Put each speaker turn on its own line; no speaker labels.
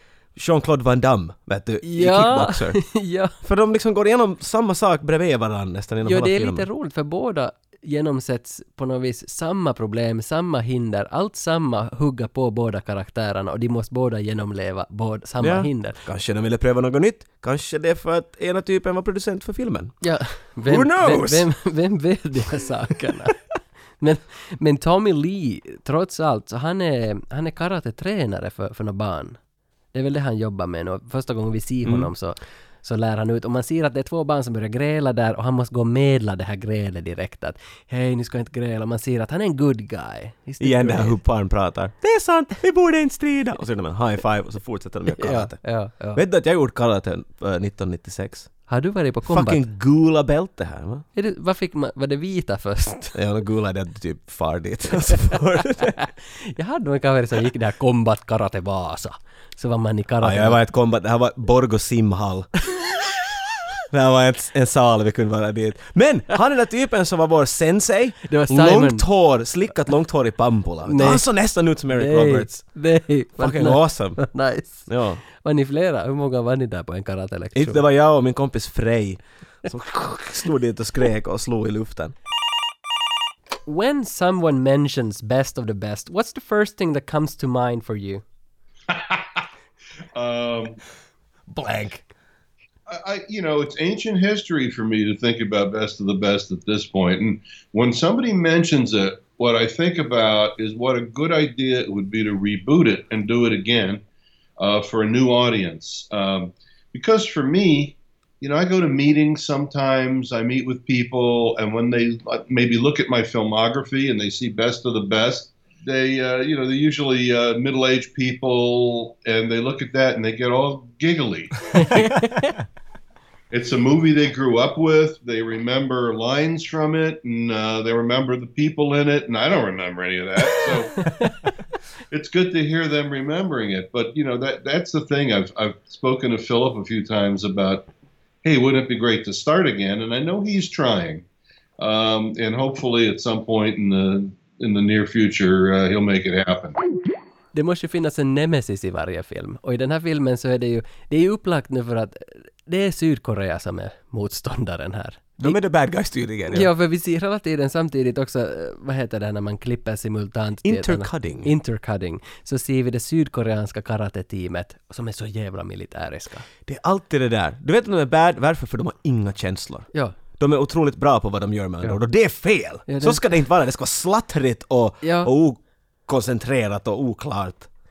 Jean-Claude Van Damme, vet du, i
ja,
kickboxer.
ja.
För de liksom går igenom samma sak bredvid varandra nästan genom
Jo,
hela
det är
filmen.
lite roligt för båda genomsätts på något vis samma problem, samma hinder, allt samma hugga på båda karaktärerna och de måste båda genomleva båda, samma
Ja.
hinder.
Kanske de ville pröva något nytt. Kanske det är för att ena typen var producent för filmen.
Ja, vem,
Who knows?
Vem, vem, vem vet de här sakerna? men, men Tommy Lee, trots allt, så han är, han är karatetränare för, för några barn. Det är väl det han jobbar med nu. Första gången vi
Mm.
ser honom så, så lär han ut. Och man ser att det är två barn som börjar gräla där och han måste gå och medla det här grälet direkt. Att hej, ni ska inte gräla. Man ser att han är en good guy. He's the
Igen det här
great.
hur barn pratar. Det är sant, vi borde inte strida! Och så gör de en high five och så fortsätter de göra karate.
Ja, ja, ja.
Vet du att jag gjorde karate eh, 1996?
Har du varit på combat?
Fucking gula bälte här va?
Är det, vad fick man, var det vita först?
Ja, de gula det är typ far dit. och så får du det.
Jag hade några kamrater som gick där Combat Karate Vasa. Så var man i
Ja,
karate.
jag var i ett combat, det här var Borgo simhall. Det här var en, en sal vi kunde vara dit. Men han den där typen som var vår sensei,
Det var Simon.
långt hår, slickat långt hår i bambula.
Nej.
Han såg nästan ut som Eric
Nej,
Roberts.
Nej, vad
Fucking
ni-
awesome.
vad nice.
Ja.
Var ni flera? Hur många var ni där på en
Inte det
karatelektion?
var jag och min kompis Frej som stod dit och skrek och slog i luften.
When someone mentions best of the best, what's the first thing that comes to mind for you?
Um,
Blank.
I, I, you know, it's ancient history for me to think about best of the best at this point. And when somebody mentions it, what I think about is what a good idea it would be to reboot it and do it again uh, for a new audience. Um, because for me, you know, I go to meetings sometimes, I meet with people, and when they uh, maybe look at my filmography and they see best of the best, they, uh, you know, they're usually uh, middle aged people, and they look at that and they get all giggly. It's a movie they grew up with. They remember lines from it, and uh, they remember the people in it. And I don't remember any of that. So it's good to hear them remembering it. But you know that that's the thing. I've I've spoken to Philip a few times about. Hey, wouldn't it be great to start again? And I know he's trying, um, and hopefully at some point in the in the near future uh, he'll make it happen.
Det måste ju finnas en nemesis i varje film. Och i den här filmen så är det ju, det är ju upplagt nu för att det är Sydkorea som är motståndaren här.
De är the bad guys tydligen.
Ja, för vi ser hela tiden samtidigt också, eh, vad heter det här när man klipper simultant? till ett annat-
Intercutting.
Intercutting. Så ser vi det sydkoreanska karate-teamet som är så jävla militäriska.
Det är alltid det där. Du vet att de är bad, varför? För de har inga känslor.
Ja.
De är otroligt bra på vad de gör med andra ord och det är fel!
Ja, det-
Så ska det inte vara, det ska vara slattrigt och,
Ja.
och okoncentrerat och oklart.